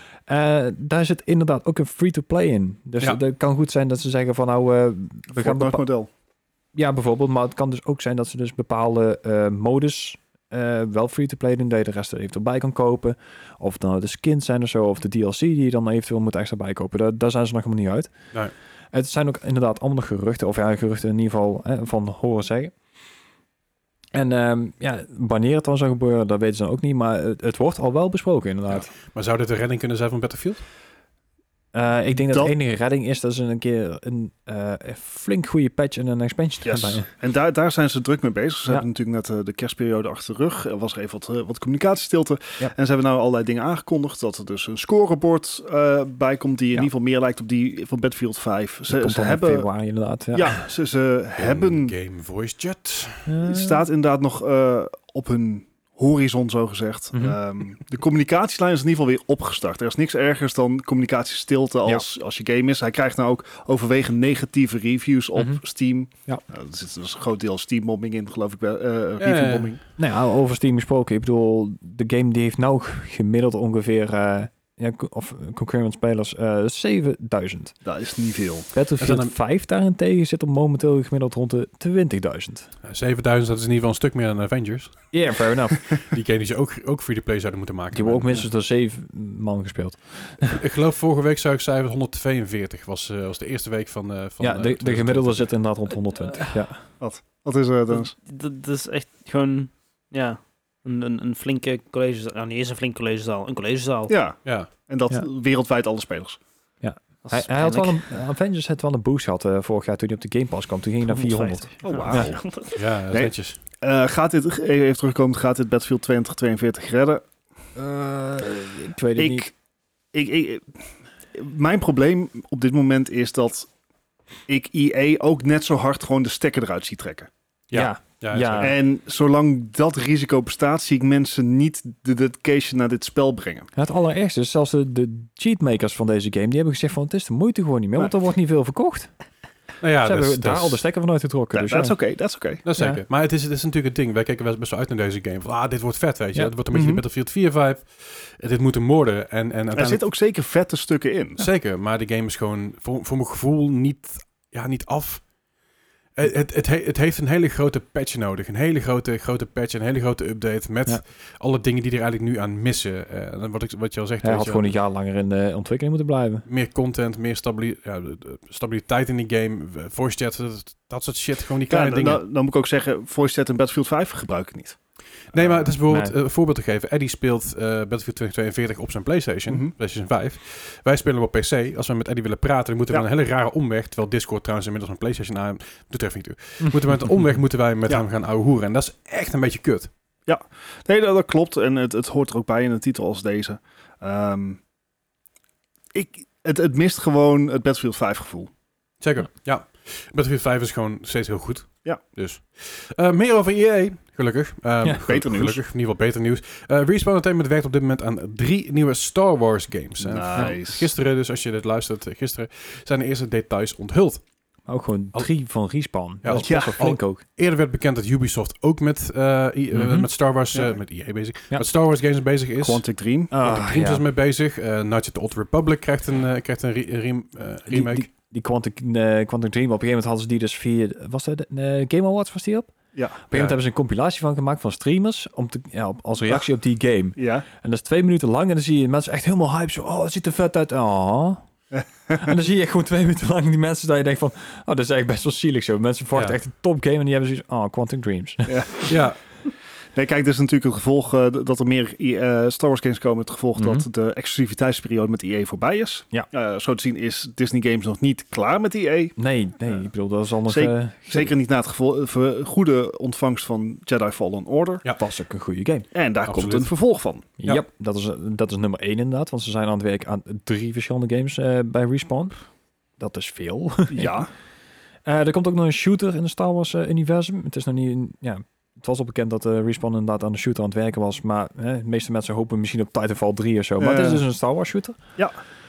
Eh, daar zit inderdaad ook een free-to-play in. Dus Ja. het kan goed zijn dat ze zeggen van nou, eh, we gaan bepa- model. Ja, bijvoorbeeld. Maar het kan dus ook zijn dat ze dus bepaalde eh, modus eh, wel free-to-play doen, dat je de rest er eventueel bij kan kopen. Of dan de skins zijn of zo, of de DLC die je dan eventueel moet extra bijkopen. Daar, daar zijn ze nog helemaal niet uit. Nee. Het zijn ook inderdaad allemaal nog geruchten, of ja, geruchten in ieder geval hè, van horen zeggen. En ehm, ja, wanneer het dan zou gebeuren, dat weten ze dan ook niet. Maar het, het wordt al wel besproken, inderdaad. Maar zou dit de redding kunnen zijn van Battlefield? Eh, ik denk dat, Dat- de enige redding is dat ze een keer een eh, een flink goede patch en een expansion Yes. gaan brengen. En daar, daar zijn ze druk mee bezig. Ze Ja. hebben natuurlijk net eh, de kerstperiode achter de rug. Er was er even wat, eh, wat communicatiestilte. Ja. En ze hebben nou allerlei dingen aangekondigd. Dat er dus een scorebord eh, bij komt die in Ja. ieder geval meer lijkt op die van Battlefield 5. Dat Ze, komt ze dan in hebben... februari inderdaad. Ja. Ehm, Ja, ze, ze hebben... Game voice chat. Eh, Het staat inderdaad nog eh, op hun horizon, zo gezegd. Ehm, Mhm. de communicatielijn is in ieder geval weer opgestart. Er is niks ergers dan communicatiestilte Ja. als, als je game is. Hij krijgt nou ook overwegend negatieve reviews op Mhm. Steam. Steam. Ja. Nou, er zit dus een groot deel Steam-bombing in, geloof ik. bij- eh ja, ja. Review-bombing. Nou ja, over Steam gesproken. Ik bedoel, de game die heeft nou gemiddeld ongeveer, eh, ja, co- of concurrent spelers, eh 7000. Dat is niet veel. Battlefield een- 5 daarentegen zit op momenteel gemiddeld rond de 20.000. 7000, Eh, dat is in ieder geval een stuk meer dan Avengers. Ja, fair enough. Die games je ook, ook free to play zouden moeten maken. eh, Die hebben ook minstens door 7 man gespeeld. Ik geloof vorige week zou ik cijfers 142 was, eh, was de eerste week van. eh, van ja, eh, de, de 2020. gemiddelde zit inderdaad rond 120. Ja. Wat is er dan? Dat, dat, dat is echt gewoon, ja, een, een, een flinke collegezaal. Nou, niet eens een flink collegezaal, een collegezaal. Ja, Ja, en dat Ja. wereldwijd alle spelers. Dat Hij, is hij had wel pijnlijk. een, Avengers had wel een boost gehad eh, vorig jaar toen hij op de Game Pass kwam. Toen ging hij naar 400. 150. Oh, wauw. Ja. ja dat is Nee. netjes. Eh, gaat dit, even even terugkomen, gaat dit Battlefield 2042 redden? Eh, ik weet het niet. ik, ik, ik- mijn probleem op dit moment is dat ik EA ook net zo hard gewoon de stekker eruit zie trekken. Ja. ja. Ja, Ja. zeker. En zolang dat risico bestaat, zie ik mensen niet de dedication naar dit spel brengen. Ja, Het allerergste is, zelfs de, de cheatmakers van deze game, die hebben gezegd van het is de moeite gewoon niet meer, want er wordt niet veel verkocht. Nou ja, Ze dat hebben is- dat daar is- al de stekker van uitgetrokken. Dat dus is ja. oké, dat is oké. Dat is Ja. zeker. Maar het is, het is natuurlijk het ding. Wij kijken wel best wel uit naar deze game. Van, ah, dit wordt vet, weet je. Ja. Het wordt een beetje Mhm. de Battlefield 4-vibe. Dit moet hem worden. En, en Er uiteindelijk... zitten ook zeker vette stukken in. Zeker, maar de game is gewoon voor, voor mijn gevoel niet, ja, niet af. Het, het, het, he- het heeft een hele grote patch nodig. Een hele grote, grote patch, een hele grote update met Ja. alle dingen die er eigenlijk nu aan missen. Eh, en wat, ik, wat je al zegt, Hij weet had je gewoon wel, een jaar langer in de ontwikkeling moeten blijven. meer content, meer stabili- ja, de- de stabiliteit in die game, eh, voice chat, dat, dat soort shit, gewoon die Ja, kleine dan, dingen. dan- dan moet ik ook zeggen, voice chat en Battlefield 5 gebruik ik niet. Nee, maar het is bijvoorbeeld Nee. eh, een voorbeeld te geven. Eddie speelt eh, Battlefield 2042 op zijn PlayStation, Mhm. PlayStation 5. Wij spelen hem op PC. Als we met Eddie willen praten, dan moeten we Ja. een hele rare omweg. Terwijl Discord trouwens inmiddels een PlayStation aan doet er even niet toe. Moeten we met een omweg moeten wij met Ja. hem gaan ouwe hoeren. En dat is echt een beetje kut. Nee, dat, dat klopt. En het, het hoort er ook bij in een titel als deze. Ehm, ik, het, het mist gewoon het Battlefield 5 gevoel. Zeker. Ja. Battlefield 5 is gewoon steeds heel goed. Ja. Dus. Eh, meer over EA, gelukkig. Eh, Ja. gelu- Beter nieuws. Gelukkig, in ieder geval beter nieuws. Eh Respawn Entertainment werkt op dit moment aan drie nieuwe Star Wars games. En Nice. Gisteren, dus als je dit luistert, eh, gisteren zijn de eerste details onthuld. Maar ook gewoon Al- drie van Respawn. dat is ja, best wel flink ook. Eerder werd bekend dat Ubisoft ook met, eh, I- eh, Mhm. met Star Wars, eh, Ja. met EA bezig, Ja. Ah, met Star Wars games bezig is. Quantic Dream. Quantum Dreams is mee bezig. Eh Knights of the Old Republic krijgt een, eh, krijgt een re- een rem- eh, Die, remake. die, die Quantic, eh, Quantic Dream, op een gegeven moment hadden ze die dus via... Was dat de eh, Game Awards was die op? Op een Ja. gegeven moment hebben ze een compilatie van gemaakt van streamers om te, ja, op- als reactie op die game. Ja. En dat is twee minuten lang en dan zie je mensen echt helemaal hype. Zo, oh, het ziet er vet uit. Oh. en dan zie je gewoon twee minuten lang die mensen dat je denkt van... Oh, dat is eigenlijk best wel zielig zo. Mensen verwachten Ja. echt een topgame en die hebben zoiets Oh, Quantum Dreams. Ja, Nee, kijk, dit is natuurlijk het gevolg eh, dat er meer eh, Star Wars games komen. Het gevolg Mhm. dat de exclusiviteitsperiode met EA voorbij is. Ja. Eh, zo te zien is Disney Games nog niet klaar met EA. Nee, nee, Ja. ik bedoel, dat is anders... Zeker- eh, Zeker niet na het gevo- eh, ver- goede ontvangst van Jedi Fallen Order. was ook een goede game. En daar Absoluut. komt een vervolg van. Ja. Ja, dat, is, eh, dat is nummer één inderdaad. Want ze zijn aan het werk aan drie verschillende games eh, bij Respawn. Dat is veel. Ja. Eh, er komt ook nog een shooter in het Star Wars eh, universum. Het is nog niet. een- Ja, het was al bekend dat eh, Respawn inderdaad aan de shooter aan het werken was. Maar eh, de meeste mensen hopen misschien op Titanfall 3 of zo. Maar het is Ja. dus een Star Wars shooter. Ja.